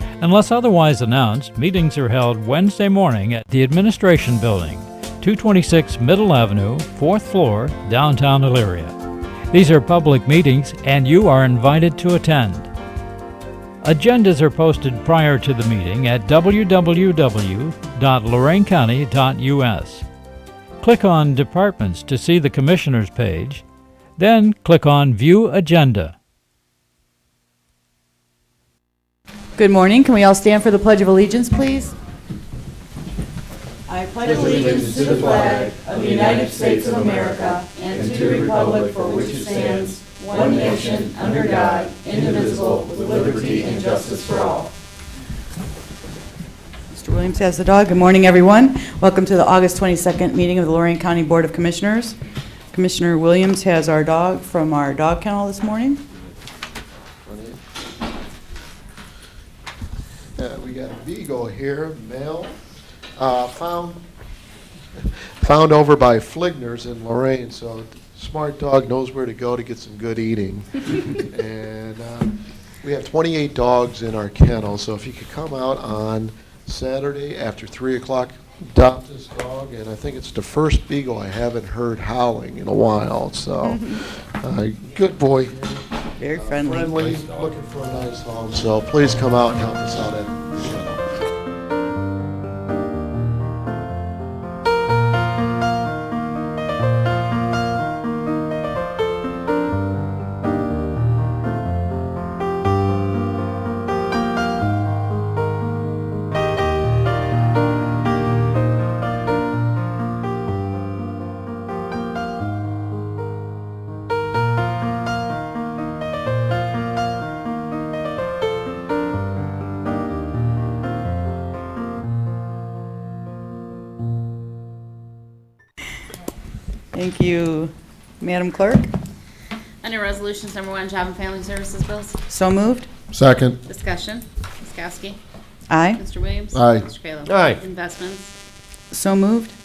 Unless otherwise announced, meetings are held Wednesday morning at the Administration Building, 226 Middle Avenue, 4th floor, downtown Elyria. These are public meetings and you are invited to attend. Agendas are posted prior to the meeting at www.loraincounty.us. Click on Departments to see the Commissioners page, then click on View Agenda. Good morning. Can we all stand for the Pledge of Allegiance, please? I pledge allegiance to the flag of the United States of America and to the republic for which it stands, one nation, under God, indivisible, with liberty and justice for all. Mr. Williams has the dog. Good morning, everyone. Welcome to the August 22nd meeting of the Lorraine County Board of Commissioners. Commissioner Williams has our dog from our dog kennel this morning. Uh, we got a beagle here, male, uh, found, found over by Fligner's in Lorraine, so smart dog knows where to go to get some good eating. And, uh, we have twenty-eight dogs in our kennel, so if you could come out on Saturday after three o'clock, adopt this dog, and I think it's the first beagle I haven't heard howling in a while, so, uh, good boy Very friendly. friendly, looking for a nice home, so please come out and help us out at the shuttle. Thank you. Madam Clerk, Under Resolutions Number One, Job and Family Services Bills, so moved. Second. discussion. Ms. Kowski. Aye, Mr. Williams. Aye. Mr. Kayla. Aye. Investments, so moved.